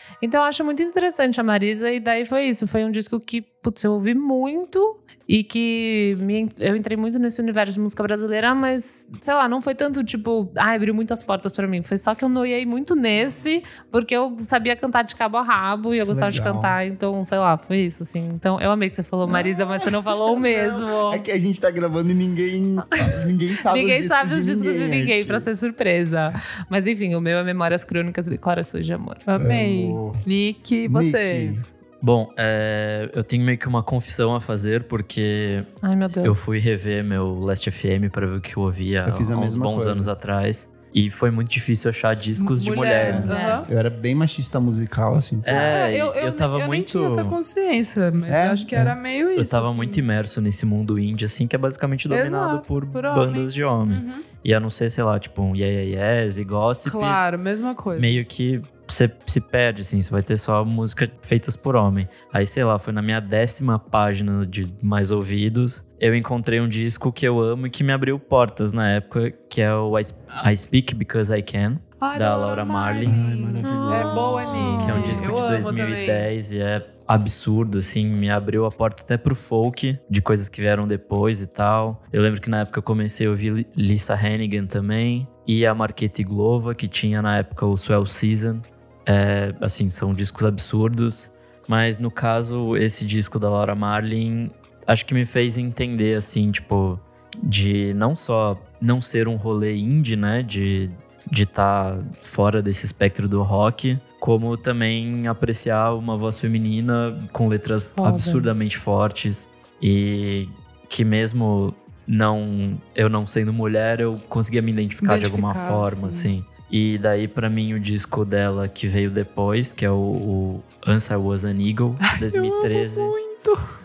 Então eu acho muito interessante a Marisa, e daí foi isso. Foi um disco que, putz, eu ouvi muito e que me en- eu entrei muito nesse universo de música brasileira, mas, sei lá, não foi tanto tipo, ai, abriu muitas portas pra mim. Foi só que eu noiei muito nesse, porque eu sabia cantar de cabo a rabo e eu gostava de Legal. cantar, então, sei lá, foi isso, assim. Então eu amei que você falou Marisa, mas você não falou o mesmo. É que a gente tá gravando e ninguém, ninguém sabe os Ninguém discos sabe os de discos de ninguém ninguém, aqui. pra ser surpresa. Mas enfim, o meu é Memórias Crônicas e Declarações de Amor. Amei. É, Amor. Nick, você? Nick, Bom, é, eu tenho meio que uma confissão a fazer, porque Ai, meu Deus. eu fui rever meu Last FM pra ver o que eu ouvia Tá. Eu fiz a há uns mesma bons coisa. anos atrás. E foi muito difícil achar discos de mulheres. né? mulheres, aham. Eu era bem machista musical, assim. Ah, É, eu, eu, tava eu muito. nem tinha essa consciência, mas É, eu acho que é. era meio isso. Eu tava assim. muito imerso nesse mundo indie, assim, que é basicamente dominado Exato, por, por homem. bandas de homem. Uhum. E a não ser, sei lá, tipo um Yeah Yeah Yes e Gossip, Claro, mesma coisa. Tipo, meio que você se perde, assim, você vai ter só música feitas por homem. Aí, sei lá, foi na minha décima página de mais ouvidos, eu encontrei um disco que eu amo e que me abriu portas na época, que é o I, Sp- I Speak Because I Can, Ai, da Laura Marley. Ai, maravilhoso. É boa, Nick. que é um disco eu de amo 2010 e é absurdo, assim, me abriu a porta até pro folk, de coisas que vieram depois e tal. Eu lembro que na época eu comecei a ouvir Li- Lisa Hannigan também, e a Marquete Glova, que tinha na época o Swell Season. É, assim, são discos absurdos, mas no caso, esse disco da Laura Marlin, acho que me fez entender, assim, tipo, de não só não ser um rolê indie, né, de de estar fora desse espectro do rock, como também apreciar uma voz feminina com letras Foda. absurdamente fortes e que mesmo não eu não sendo mulher, eu conseguia me identificar, de alguma Identificar, forma, sim. assim. E daí, pra mim, o disco dela que veio depois, que é o, o Answer Was an Eagle, de 2013.